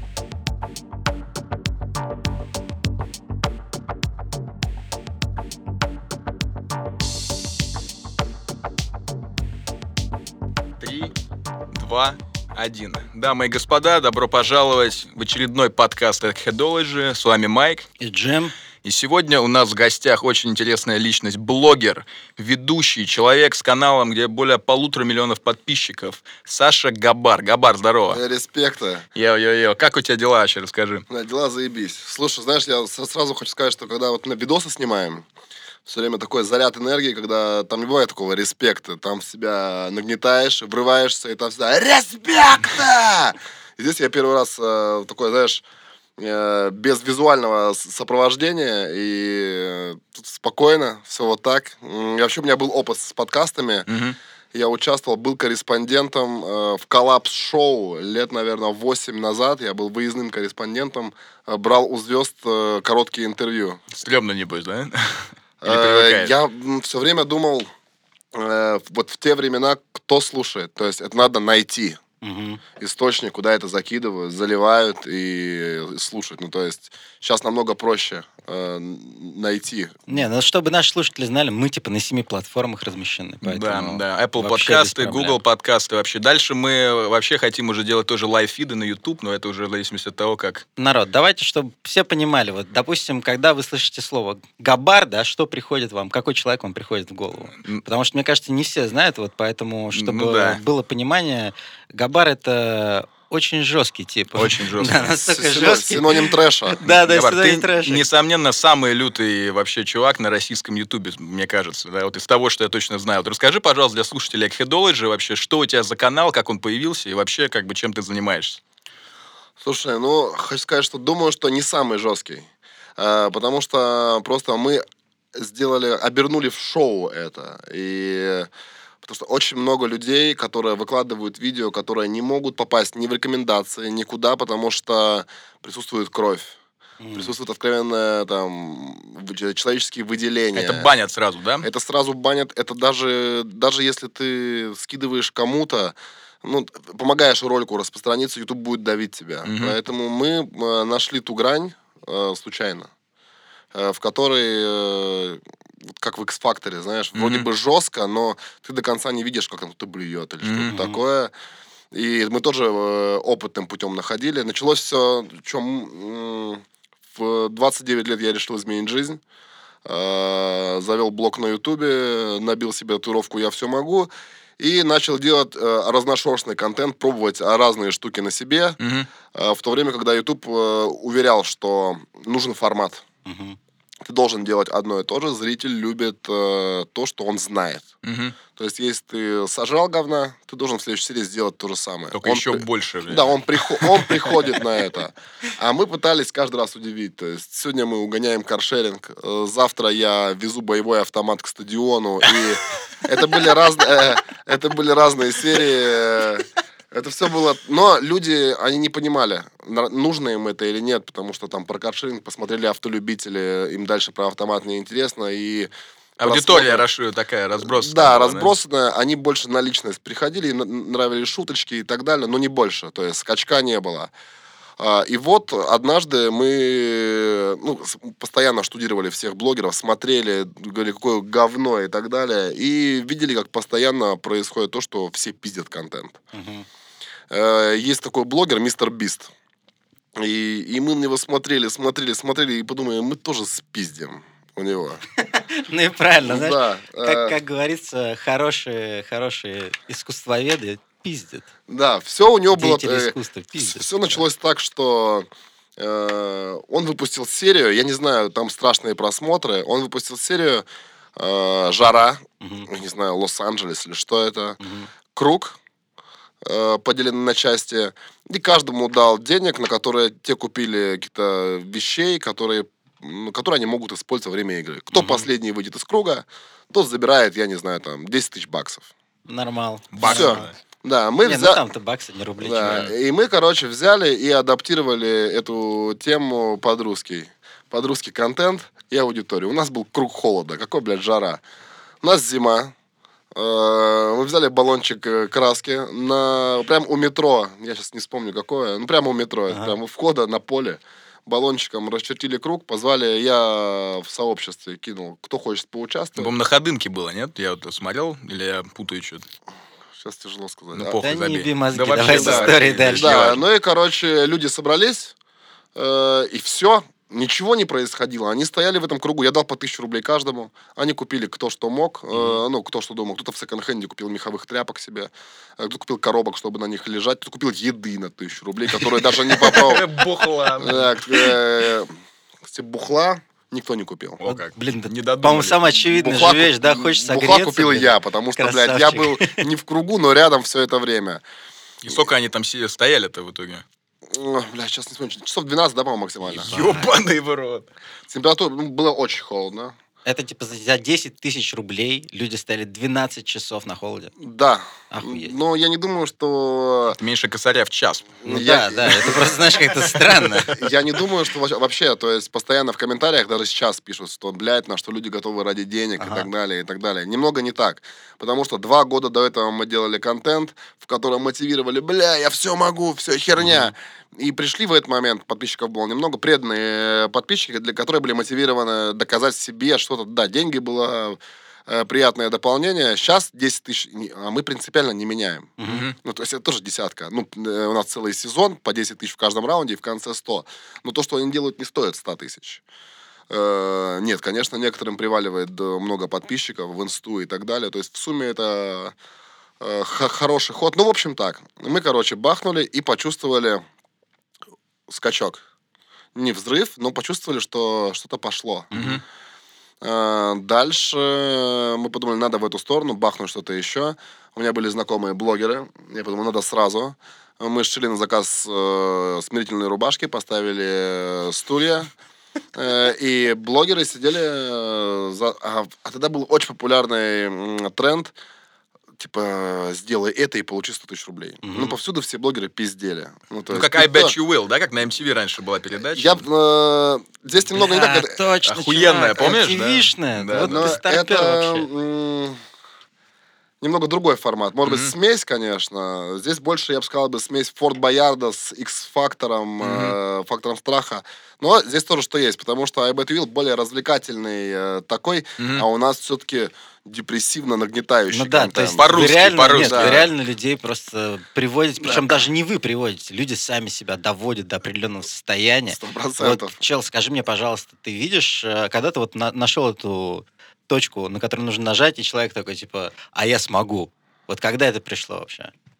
Три, два, один. Дамы и господа, добро пожаловать в очередной подкаст Headology. С вами Майк. И Джем. И сегодня у нас в гостях очень интересная личность, блогер, ведущий, человек с каналом, где более полутора миллионов подписчиков, Саша Габар. Габар, здорово. Э, Респекта. Йо-йо-йо, как у тебя дела вообще, расскажи. Да, дела заебись. Слушай, знаешь, я сразу хочу сказать, что когда вот на видосы снимаем, все время такой заряд энергии, когда там не бывает такого респекта. Там себя нагнетаешь, врываешься, и там всегда респекта! И здесь я первый раз э, такой, знаешь, э, без визуального сопровождения и э, тут спокойно, все вот так. И Вообще у меня был опыт с подкастами. Мгм. Я участвовал, был корреспондентом э, в коллапс-шоу лет, наверное, 8 назад. Я был выездным корреспондентом, э, брал у звезд э, короткие интервью. Стрёмно, небось, да? Э, я все время думал, э, вот в те времена, кто слушает. То есть это надо найти Мгм. источник, куда это закидывают, заливают и слушать. Ну, то есть сейчас намного проще э, найти. Не, ну чтобы наши слушатели знали, мы типа на семи платформах размещены. Поэтому Да, да. Apple подкасты. Google подкасты вообще. Дальше мы вообще хотим уже делать тоже лайв-фиды на YouTube, но это уже в зависимости от того, как... Народ, давайте, чтобы все понимали, вот, допустим, когда вы слышите слово «габар», да, что приходит вам, какой человек вам приходит в голову? Потому что, мне кажется, не все знают, вот поэтому, чтобы Ну да. было понимание, габар — это очень жесткий тип. Очень жесткий. Да, настолько Сино- жесткий. Синоним трэша. Да, да, Габар, ты, трэшик. несомненно, самый лютый вообще чувак на российском ютубе, мне кажется. Да? Вот из того, что я точно знаю. Вот расскажи, пожалуйста, для слушателей Headology вообще, что у тебя за канал, как он появился и вообще, как бы, чем ты занимаешься. Слушай, ну, хочу сказать, что думаю, что не самый жесткий. Э, Потому что просто мы сделали, обернули в шоу это. И потому что очень много людей, которые выкладывают видео, которые не могут попасть ни в рекомендации, никуда, потому что присутствует кровь. М. Присутствуют откровенные там человеческие выделения. Это банят сразу, да? Это сразу банят. Это даже, даже если ты скидываешь кому-то, ну, помогаешь ролику распространиться, YouTube будет давить тебя. Мгм. Поэтому мы э, нашли ту грань э, случайно, э, в которой, э, как в X-Factor, знаешь, вроде Мгм. бы жестко, но ты до конца не видишь, как там кто-то блюет или Мгм. что-то такое. И мы тоже э, опытным путем находили. Началось все, чем в 29 лет я решил изменить жизнь. Э, завел блог на Ютубе, набил себе татуировку «Я все могу» и начал делать э, разношерстный контент, пробовать разные штуки на себе, Мгм. э, в то время, когда YouTube э, уверял, что нужен формат. Мгм. Ты должен делать одно и то же, зритель любит э, то, что он знает. Мгм. То есть, если ты сожрал говна, ты должен в следующей серии сделать то же самое. Только Он еще при- больше. блин. да, он, прихо- он приходит на это. А мы пытались каждый раз удивить. То есть сегодня мы угоняем каршеринг, э, завтра я везу боевой автомат к стадиону. И это были разные, э, это были разные серии. Это все было... Но люди, они не понимали, нужно им это или нет, потому что там про каршеринг посмотрели автолюбители, им дальше про автомат не интересно. И Аудитория расширена такая, разбросанная. да, была, разбросанная. Они больше на личность приходили, нравились шуточки и так далее, но не больше. То есть скачка не было. А, И вот однажды мы ну, постоянно штудировали всех блогеров, смотрели, говорили, какое говно и так далее, и видели, как постоянно происходит то, что все пиздят контент. Мгм. Э, Есть такой блогер, мистер Бист. И, и мы на него смотрели, смотрели, смотрели, и подумали, мы тоже спиздим у него. Ну и правильно, знаешь, Да, как, э, как говорится, хорошие, хорошие искусствоведы пиздят. Да, все у него было... Деятели э, искусства пиздят. Все началось так, что э, он выпустил серию, я не знаю, там страшные просмотры, он выпустил серию э, «Жара», не знаю, Лос-Анджелес или что это. «Круг», э, поделенный на части, и каждому дал денег, на которые те купили какие-то вещей, которые, м, которые они могут использовать во время игры. Кто Мгм. последний выйдет из круга, тот забирает, я не знаю, там, 10 тысяч баксов. Нормал. Баксы. Нормал. Да, мы Не, ну там-то баксы, не рубли. Да, и мы, короче, взяли и адаптировали эту тему под русский. Под русский контент. и аудиторию. У нас был круг холода. Какой, блядь, жара. У нас зима. Э, Мы взяли баллончик э, краски на прям у метро. Я сейчас не вспомню какое. Ну, прямо у метро. Ага. Прямо у входа на поле. Баллончиком расчертили круг, позвали, я в сообществе кинул, кто хочет поучаствовать. По-моему, на ходынке было, нет? Я вот смотрел, или я путаю что-то? Сейчас тяжело сказать. Ну, А, похуй, Да не забей. еби мозги, Да вообще, давай с да, историей не- дальше. не Да, ну и, короче, люди собрались, э, и все. Ничего не происходило. Они стояли в этом кругу. Я дал по тысячу рублей каждому. Они купили кто что мог. э, ну, кто что думал. Кто-то в секонд-хенде купил меховых тряпок себе. э, Кто-то купил коробок, чтобы на них лежать. Кто-то купил еды на тысячу рублей, которые даже не попал. Бухла. Так, э, Кстати, бухла никто не купил. О, как. Блин, да, не по-моему, додумались. самое очевидное Бухла же вещь, да, хочется Бухла согреться. купил блин. я, потому что, блядь, я был Красавчик. не в кругу, но рядом все это время. И сколько они там стояли-то в итоге? Бля, сейчас не вспомню. Часов 12, да, по-моему, максимально? Ёбаный в рот. Температура ну, было очень холодно. Это типа за за 10 тысяч рублей люди стояли 12 часов на холоде. Да. Охуеть. Но я не думаю, что... Это меньше косаря в час. Ну я, да, да, это просто, знаешь, как-то странно. Я не думаю, что вообще- то есть постоянно в комментариях даже сейчас пишут, что, блядь, на что люди готовы ради денег и Ага. так далее, и так далее. Немного не так. Потому что два года до этого мы делали контент, в котором мотивировали, бля, я все могу, все херня. И пришли в этот момент, подписчиков было немного, преданные э, подписчики, для которых были мотивированы доказать себе что-то. Да, деньги было э, приятное дополнение. Сейчас 10 тысяч, а мы принципиально не меняем. Мгм. Ну, то есть это тоже десятка. Ну, э, у нас целый сезон, по 10 тысяч в каждом раунде, и в конце 100. Но то, что они делают, не стоит 100 тысяч. Нет, конечно, некоторым приваливает много подписчиков в инсту и так далее. То есть в сумме это хороший ход. Ну, в общем так. Мы, короче, бахнули и почувствовали скачок. Не взрыв, но почувствовали, что что-то пошло. Э, Дальше мы подумали, надо в эту сторону, бахнуть что-то еще. У меня были знакомые блогеры. Я подумал, надо сразу. Мы сшили на заказ э, смирительные рубашки, поставили э, стулья. Э, И блогеры сидели... за- А а тогда был очень популярный тренд типа, сделай это и получи 100 тысяч рублей. Мгм. Ну, повсюду все блогеры пиздели. Ну, то Ну, есть как I Bet You Will, да, как на MTV раньше была передача. Я, э, здесь немного не так. Бля, это- точно, охуенная, чувак, помнишь, да? MTV-шная. Да, Вот да. Старпер это вообще. Немного другой формат. Может быть, Мгм. смесь, конечно. Здесь больше, я бы сказал, бы смесь Форт Боярда с X-фактором, э, фактором страха. Но здесь тоже что есть, потому что I Bet Will более развлекательный э, такой, Мгм. а у нас все-таки депрессивно нагнетающий Ну да, то контент. есть По-русски, реально, по-русски, нет, да. вы реально людей просто приводите, причем даже не вы приводите, люди сами себя доводят до определенного состояния. Сто Вот, процентов. чел, скажи мне, пожалуйста, ты видишь, э, когда ты вот на- нашел эту точку, на которую нужно нажать, и человек такой, типа, а я смогу. Вот когда это пришло вообще?